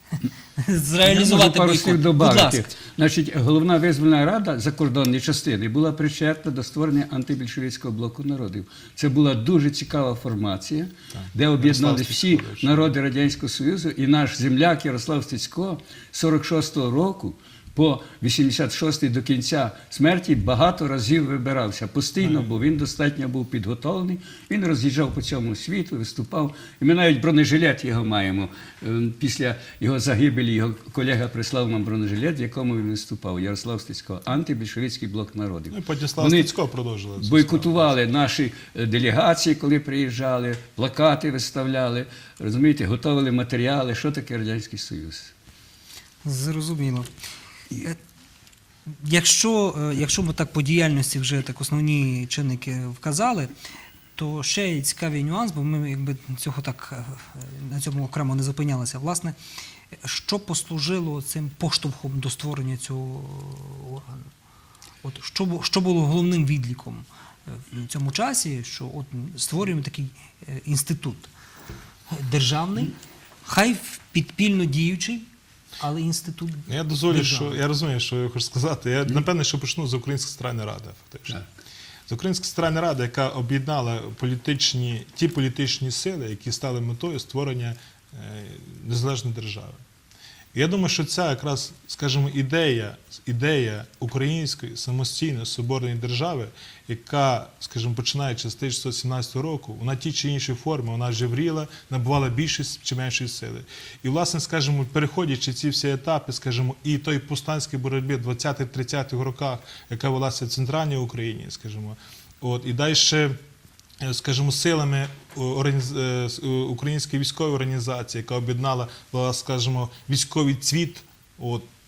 Я зреалізувати можу пару слів добавити. Значить, головна визвольна рада закордонної частини була причетна до створення антибільшовицького блоку народів. Це була дуже цікава формація, де об'єднали всі народи Радянського Союзу, і наш земляк Ярослав Стецько 46-го року. По 86-й до кінця смерті багато разів вибирався постійно, бо він достатньо був підготовлений. Він роз'їжджав по цьому світу, виступав. І ми навіть бронежилет його маємо. Е, Після його загибелі його колега прислав нам бронежилет, в якому він виступав. Ярослав Стецько, антибільшовицький блок народів. Ну, і Подіслав Стецько продовжили. бойкотували наші е, делегації, коли приїжджали, плакати виставляли, розумієте, готували матеріали, що таке Радянський Союз. Зрозуміло. Якщо, е, якщо ми так по діяльності вже так основні чинники вказали, то ще є цікавий нюанс, бо ми якби цього так е, на цьому окремо не зупинялися. Власне, що послужило цим поштовхом до створення цього органу? От що, що було головним відліком е, в цьому часі, що от створюємо такий інститут державний, хай підпільно діючий, але інститут. Я дозволю, що я розумію, що я хочу сказати. Я напевне, що почну з Української центральної ради, фактично. З Української центральної ради, яка об'єднала політичні, ті політичні сили, які стали метою створення е, незалежної держави. Я думаю, що ця якраз, скажімо, ідея, ідея української самостійної соборної держави, яка, скажімо, починаючи з 1917 року, вона ті чи інші форми, вона жевріла, набувала більшість чи меншої сили. І, власне, скажімо, переходячи ці всі етапи, скажімо, і той повстанській боротьбі 20-30-х роках, яка велася в центральній Україні, скажімо, от і далі скажімо, силами е, е, е, української військової організації, яка об'єднала, скажімо, військовий цвіт, от,